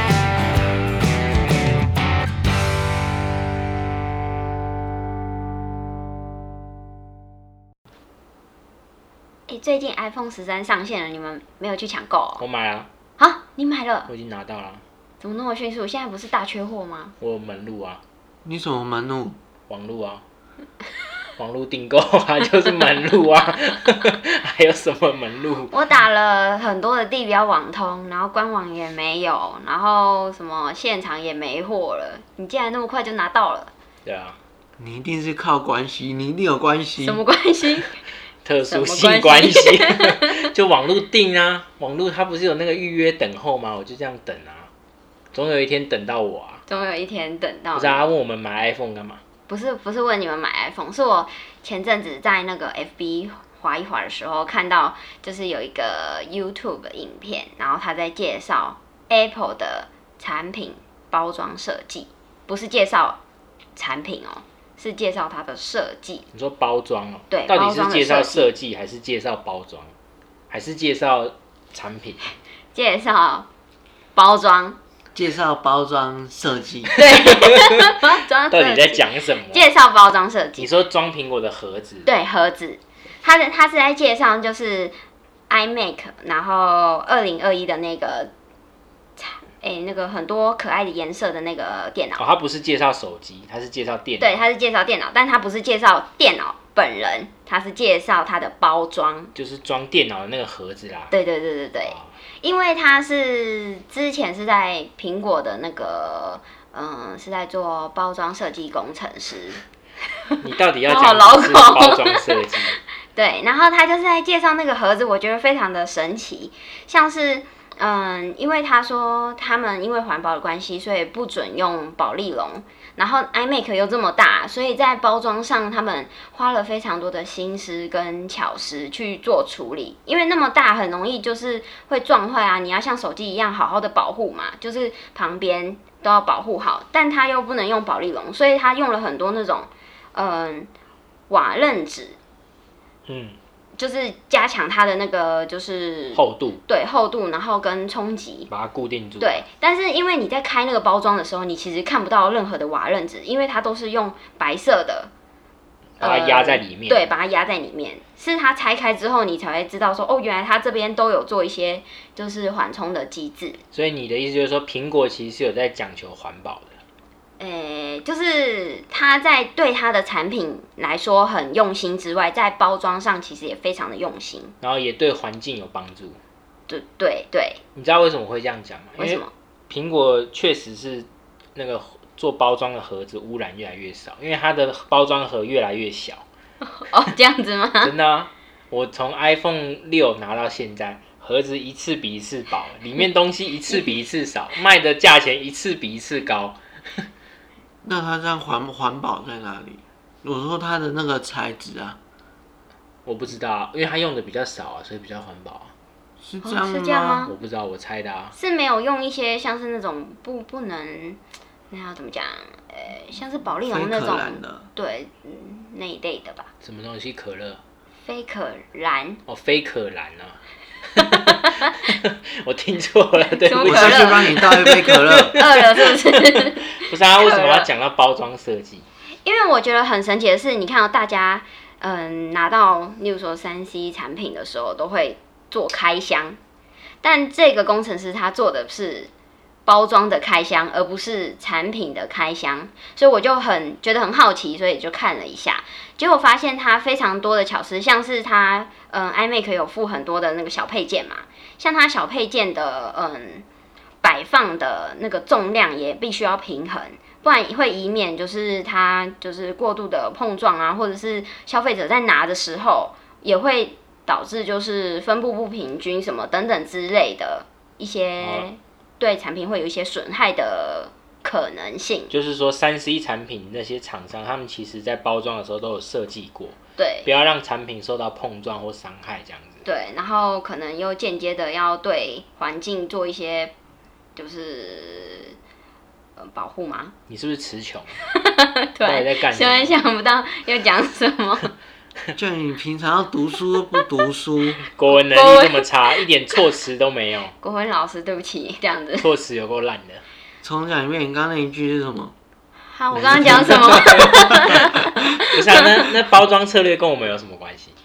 哎，最近 iPhone 十三上线了，你们没有去抢购哦？我买了，啊，你买了？我已经拿到了，怎么那么迅速？现在不是大缺货吗？我有门路啊，你怎么门路？网路啊，网路订购啊， 就是门路啊， 还有什么门路？我打了很多的地标网通，然后官网也没有，然后什么现场也没货了。你竟然那么快就拿到了，对啊，你一定是靠关系，你一定有关系嗯什。么关系？ 特殊什么性关关系系， 就网路订啊，网路它不是有那个预约等候吗？我就这样等啊，总有一天等到我啊。总有一天等到不你是。啊，问我们买 iPhone 干嘛？不是不是问你们买 iPhone，是我前阵子在那个 FB 划一划的时候，看到就是有一个 YouTube 影片，然后他在介绍 Apple 的产品包装设计，不是介绍产品哦，是介绍它的设计。你说包装哦、对到底包装是的介设绍计设计，还是介绍包装，还是介绍产品？啊介绍包 装，介绍包装设计， 包装到设底在计，讲什么？介绍包装设你计，说装苹果的盒子，对盒子，它的它是在介绍就是 iMac，然后二零二一的那个，哎、那个很多可爱的颜色的那个电脑，哦，它不是介绍手机，它是介绍电脑，对，它是介绍电脑，但它不是介绍电脑本人，它是介绍它的包装。就是装电脑的那个盒子啦。对对对对对，啊因为它是之前是在苹果的那个，嗯，是在做包装设计工程师，你到底要好讲老的是口包装设计？对，然后他就是在介绍那个盒子，我觉得非常的神奇，像是嗯，因为他说他们因为环保的关系，所以不准用保利龙，然后 iMac 又这么大，所以在包装上他们花了非常多的心思跟巧思去做处理，因为那么大很容易就是会撞坏啊，你要像手机一样好好的保护嘛，就是旁边都要保护好，但他又不能用保利龙，所以他用了很多那种嗯瓦楞纸。嗯，就是加强它的那个就是厚度对厚度，然后跟冲击。把它固定住。，对，但是因为你在开那个包装的时候，你其实看不到任何的瓦楞纸，因为它都是用白色的，呃把它压在里面。对，把它压在里面。是它拆开之后，你才会知道说，哦，原来它这边都有做一些就是缓冲的机制。所以你的意思就是说，苹果其实是有在讲求环保的。诶、就是它在对它的产品来说很用心之外，在包装上其实也非常的用心。然后也对环境有帮助。对对对，你知道为什么会这样讲吗？为什么？？苹果确实是那个做包装的盒子污染越来越少，因为它的包装盒越来越小。哦，这样子吗？真的、啊，我从 iPhone 六拿到现在，盒子一次比一次薄，里面东西一次比一 次少，卖的价钱一次比一次高。那它这样环环保在哪里？我说它的那个材质啊，我不知道啊，因为它用的比较少啊，所以比较环保啊。是哦这样吗？是这样吗我不知道，我猜的啊。是没有用一些像是那种不不能，那要怎么讲？呃，像是保利龙非那可燃种， 的，对嗯那一类的吧。什么东西？可乐？非可燃，哦，非可燃啊。 我听错了，对什么不可。我起。下去帮你倒一杯可乐饿了是 不是？不是啊，为什么要讲到包装设计？因为我觉得很神奇的是，你看到大家嗯拿到，例如说三 C 产品的时候，都会做开箱，但这个工程师他做的是包装的开箱，而不是产品的开箱，所以我就很觉得很好奇，所以就看了一下，结果发现它非常多的巧思，像是它嗯 iMac 有附很多的那个小配件嘛，像它小配件的嗯摆放的那个重量也必须要平衡。不然会以免就是它就是过度的碰撞啊，或者是消费者在拿的时候也会导致就是分布不平均什么等等之类的一些哦对产品会有一些损害的可能性。就是说，三 C 产品那些厂商，他们其实在包装的时候都有设计过，对不要让产品受到碰撞或伤害这样子。对，然后可能又间接的要对环境做一些就是呃保护吗？你是不是词穷？ 对，到底在干什突然么？想不到要讲什么。 就你平常要读书都不读书，国文能力这么差，一点措辞都没有，国文老师，对不起，这样子。措辞有够烂的。重讲一遍，你刚刚那一句是什么？好，我刚刚讲什么？不是啊，那那包装策略跟我们有什么关系？